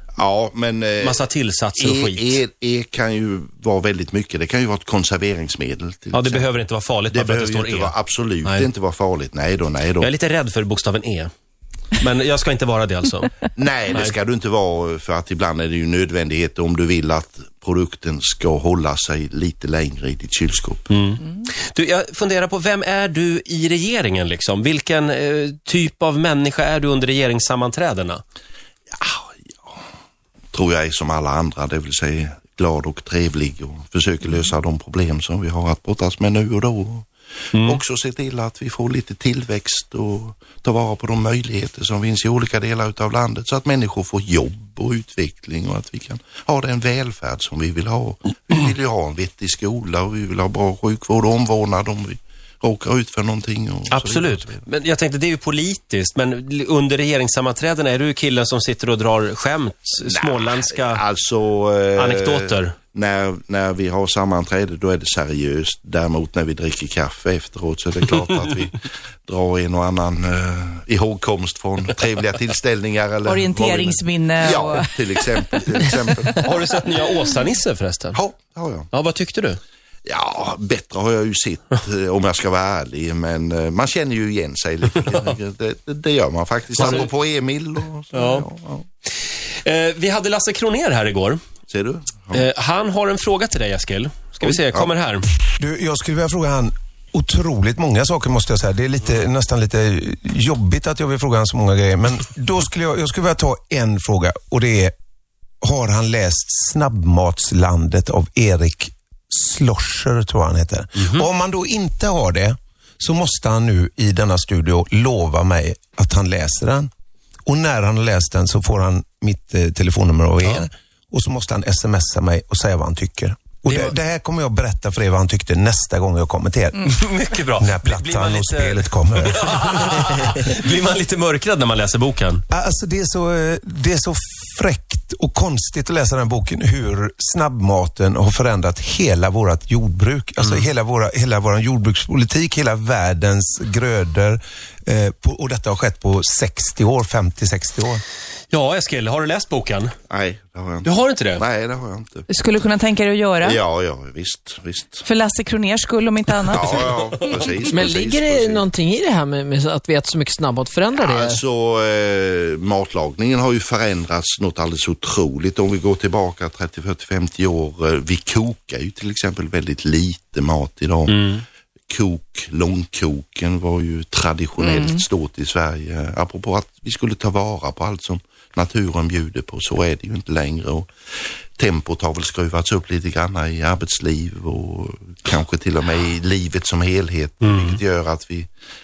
Ja, men... eh, Massa tillsatser och skit. E, e, e kan ju vara väldigt mycket. Det kan ju vara ett konserveringsmedel. Till ja, det exempel. behöver inte vara farligt det bara för att det står behöver ju inte E. vara, absolut Nej. inte vara farligt. Nej då, nej då. Jag är lite rädd för bokstaven E. Men jag ska inte vara det alltså. Nej, det ska du inte vara för att ibland är det ju nödvändighet om du vill att produkten ska hålla sig lite längre i ditt kylskåp. Du, jag funderar på, vem är du i regeringen liksom? Vilken eh, typ av människa är du under regeringssammanträdena? Tror jag är som alla andra, det vill säga glad och trevlig och försöker lösa de problem som vi har att brottas med nu och då. Också se till att vi får lite tillväxt och ta vara på de möjligheter som finns i olika delar utav landet så att människor får jobb och utveckling och att vi kan ha den välfärd som vi vill ha. Vi vill ju ha en vettig skola och vi vill ha bra sjukvård och omvårdnad om vi råkar ut för någonting. Och så vidare. Absolut. Men jag tänkte, det är ju politiskt, men l- under regeringssammanträdena, är du killen som sitter och drar skämt, småländska... Alltså... eh, Anekdoter. När, när vi har sammanträde då är det seriöst. Däremot när vi dricker kaffe efteråt så är det klart att vi drar en och annan eh, ihågkomst från trevliga tillställningar. Eller vad vi nu- Orienteringsminne Ja, och- till exempel. Till exempel. Har du sett nya Åsa-Nisse förresten? Ja, det har jag. Ja, vad tyckte du? Ja, bättre har jag ju sett eh, om jag ska vara ärlig. Men eh, man känner ju igen sig lite. Det, det, det gör man faktiskt. Apropå Emil och så. Ja. Ja, Eh, vi hade Lasse Kroner här igår. Ser du? Ja. Eh, han har en fråga till dig, Eskil. Ska vi Oj, se, ja. kommer här. Du, jag skulle vilja fråga han otroligt många saker måste jag säga. Det är lite, nästan lite jobbigt att jag vill fråga han så många grejer. Men då skulle jag, jag skulle vilja ta en fråga och det är, har han läst Snabbmatslandet av Erik Sloscher, tror jag han heter. Mhm. Och om han då inte har det, så måste han nu i denna studio lova mig att han läser den. Och när han har läst den så får han mitt eh, telefonnummer av er. Och så måste han smsa mig och säga vad han tycker. Och det, det här kommer jag berätta för er vad han tyckte nästa gång jag kommer till er. Mycket bra. När Mm. Blir- blir man plattan och lite- spelet kommer. Blir man lite mörkrädd när man läser boken? Alltså det är, så, eh, det är så fräckt och konstigt att läsa den här boken hur snabbmaten har förändrat hela vårt jordbruk. Alltså hela, våra, hela vår jordbrukspolitik, hela världens grödor. Eh, på, och detta har skett på 60 år, 50-60 år. Ja, Eskil, har du läst boken? Nej, det har jag inte. Du har inte det? Nej, det har jag inte. Du skulle kunna tänka dig att göra? Ja, ja, visst, visst. För Lasse Kroners skull om inte annat. Ja, ja, precis. Men precis, ligger det precis. någonting i det här med, med att vi äter så mycket snabbmat? Förändrar det? Alltså, eh, matlagningen har ju förändrats något alldeles otroligt. Om vi går tillbaka 30, 40, 50 år. Eh, vi kokar ju till exempel väldigt lite mat idag. kok, långkoken var ju traditionellt stort i Sverige. Apropå att vi skulle ta vara på allt som naturen bjuder på, så är det ju inte längre. Och tempot har väl skruvats upp lite grann i arbetsliv och kanske till och med i livet som helhet, Mm. vilket gör att vi,